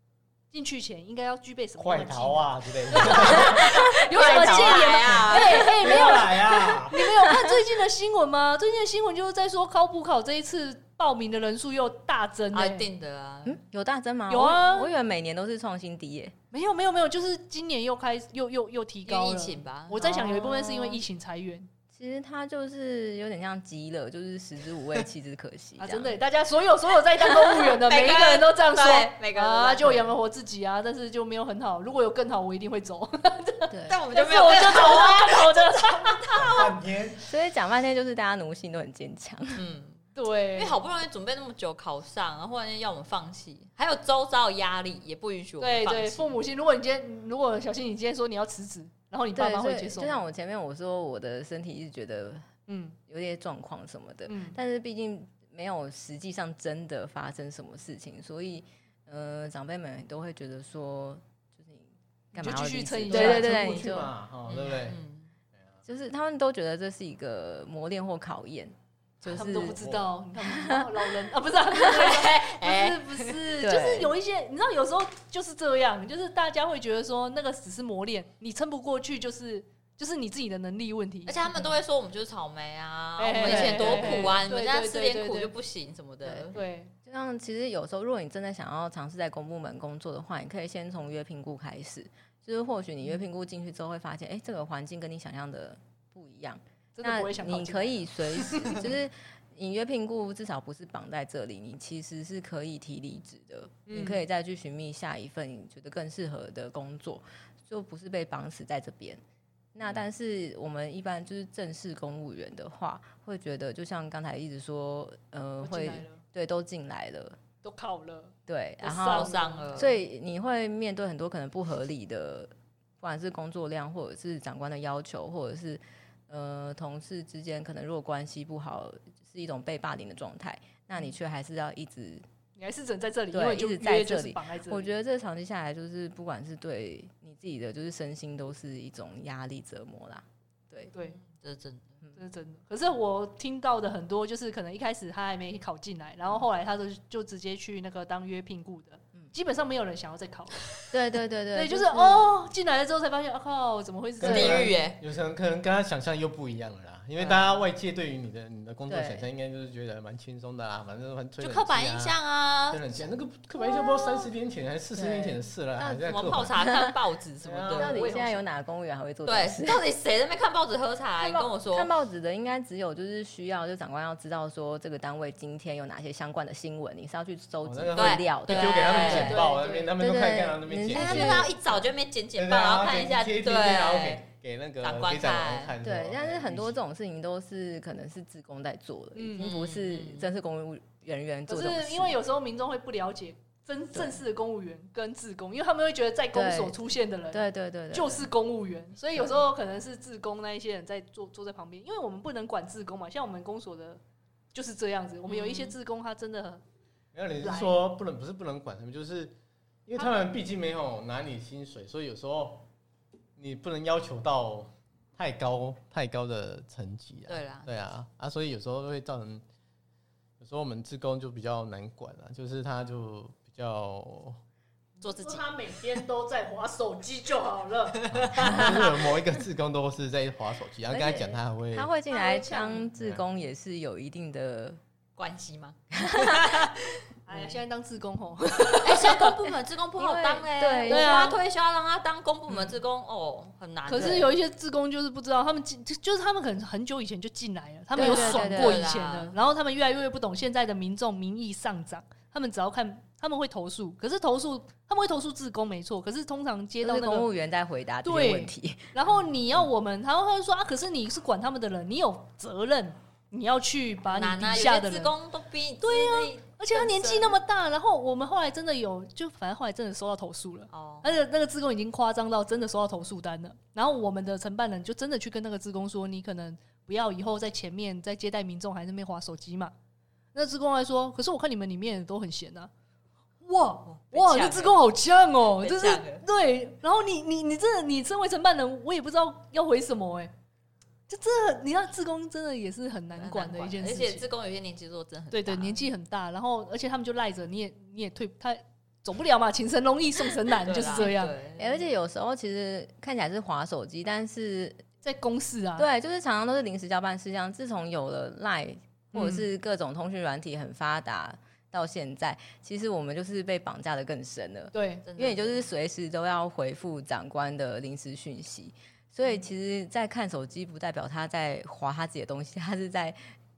进去前应该要具备什么样的快技逃能？啊之类的，有什么建议吗？啊？哎哎，不没有要来啊！ 你们有看最近的新闻吗？ 最近的新闻就是在说考普考这一次报名的人数又大增啊，哎、一定的啊，嗯，有大增吗？有啊我我以为每年都是创新低耶。没有没有没有，就是今年又开又又又提因为高疫了。情吧，嗯我在想哦有一部分是因为疫情裁员、其实它就是有点像鸡了，就是食之无味，弃之可惜。 啊，这样真的耶，大家所有所有在当公务员 的每一个人都这样说对每个人都这啊，样就养得活自己啊，但是就没有很好。如果有更好，我一定会走。对。但我们 就但是没有我就走啊，走的。半天，所以讲半天就是大家奴性都很坚强。嗯，对，因为好不容易准备那么久考上，然后忽然间要我们放弃，还有周遭的压力也不允许我对们放对，弃。父母亲，如果你今天如果小新，你今天说你要辞职，然后你爸对，妈所会以接受吗，就像我前面我说，我的身体一直觉得嗯有些状况什么的，嗯，但是毕竟没有实际上真的发生什么事情，所以呃，长辈们都会觉得说，就是你干你嘛就要继续离职撑一下对对对撑对，过你去就嘛，哦，对不对？ 啊嗯就是他们都觉得这是一个磨练或考验，就是他们都不知道，他们不知道老人啊，不 是啊、不是哎，不是不是， 对就是有一些，你知道，有时候就是这样，就是大家会觉得说那个只是磨练，你撑不过去，就是就是你自己的能力问题而。且他们都会说我们就是草莓啊，我哎们以前多苦啊，哎你们对这样对吃对点对苦对就不行什么的。对，就像其实有时候，如果你真的想要尝试在公部门工作的话，你可以先从约评估开始。就是或许你约评估进去之后，会发现，哎、这个环境跟你想象的不一样。真的那不会想靠你近可以随 时，就是你约评估至少不是绑在这里，你其实是可以提离职的。嗯你可以再去寻觅下一份你觉得更适合的工作，就不是被绑死在这边。嗯那但是我们一般就是正式公务员的话，会觉得就像刚才一直说，呃，我进会来了，对都进来了。都考了，对，我然烧后伤呃了，所以你会面对很多可能不合理的，不管是工作量，或者是长官的要求，或者是呃同事之间可能如果关系不好，是一种被霸凌的状态，那你却还是要一直你你还是只能在这里，因对为你就一直在约就这是里绑在这里。我觉得这长期下来，就是不管是对你自己的，就是身心，都是一种压力折磨啦。对，对，这真的这是真的。可是我听到的很多，就是可能一开始他还没考进来，然后后来他就就直接去那个当约聘雇的，基本上没有人想要再考了。对对对对嗯对，就是哦，进来了之后才发现，啊靠，怎么会是这地样？对狱哎，有时候可能跟他想象又不一样了啦，因为嗯大家外界对于你的你的工作对想象，应该就是觉得蛮轻松的啦，反正反就刻板印，象啊吹，冷气啊那个刻板印象不知道三十年前还是四十对年前的事了，啊那还什在么刻泡板。茶、看报纸什么对的。到底我也现在有哪个公务员还会做这种事对，？到底谁在那边看报纸喝茶啊？看你报跟我说看，报纸的应该只有就是需要，就长官要知道说这个单位今天有哪些相关的新闻，你是要去收集哦那个资料就对的。丢给他们对简报，那边他们都对看对看，然后那边你剪哎，他是们要一早就在那边剪对剪报，然后对看一下，贴贴然后给对，给那个长官给长看官看。对，但是很多种这种事情都是可能是职工在做的，已嗯经不是嗯嗯真是公务人员可做这种事。是因为有时候民众会不了解真正式的公务员跟自工，因为他们会觉得在公所对出现的人对对对对，就是公务员，所以有时候可能是自工那一些人在坐坐在旁边，因为我们不能管自工嘛，像我们公所的就是这样子，我们有一些嗯自工他真的很没有，你是来说不能不是不能管他们，就是因为他们毕竟没有拿你薪水，所以有时候你不能要求到太高太高的成绩啊。对啦，对啊，啊，所以有时候会造成，有时候我们职工就比较难管了、就是他就比较做自己。他每天都在划手机就好了，就是有某一个职工都是在划手机，然后跟他讲他还会他会进来他当志工也是有一定的，关系吗？哎嗯呀，现在当自工吼，哎，现在公部门职工不好因为当哎，对我对啊妈推销让他当公部门职工哦，很难。 可是有一些自工就是不知道，他们进就就是他们可能很久以前就进来了，他们对有对对爽对过对以前的啦，然后他们越来越不懂现在的民众民意上涨，他们只要看他们会投诉，可是投诉他们会投诉自工没错，可是通常接就到是那公个，务员在回答这对些 问题。然后你要我们，然后他会说啊，可是你是管他们的人，你有责任，你要去把难你啊，底有下些的职人。工都比你对啊，而且他年纪那么大，然后我们后来真的有，就反正后来真的收到投诉了。哦，而且那个志工已经夸张到真的收到投诉单了，然后我们的承办人就真的去跟那个志工说，你可能不要以后在前面在接待民众还在那边划手机嘛。那志工还说，可是我看你们里面都很闲啊。哇哇，被呛那了志工好呛哦、被就是呛了对。然后你你你真的你身为承办人，我也不知道要回什么哎、就真的，你看志工真的也是很难管的一件事而且情。职工有些年纪做真的很对对，大年纪很大，然后而且他们就赖着，你也你也退他走不了嘛，请神容易送神 难，对啦就是这样。对欸而且有时候其实看起来是划手机，但是在公事啊，对，就是常常都是临时交办事项。自从有了 Line 或者嗯是各种通讯软体很发达到现在，其实我们就是被绑架的更深了，对真的因为你就是随时都要回复长官的临时讯息，所以其实，在看手机不代表他在划他自己的东西， 他是在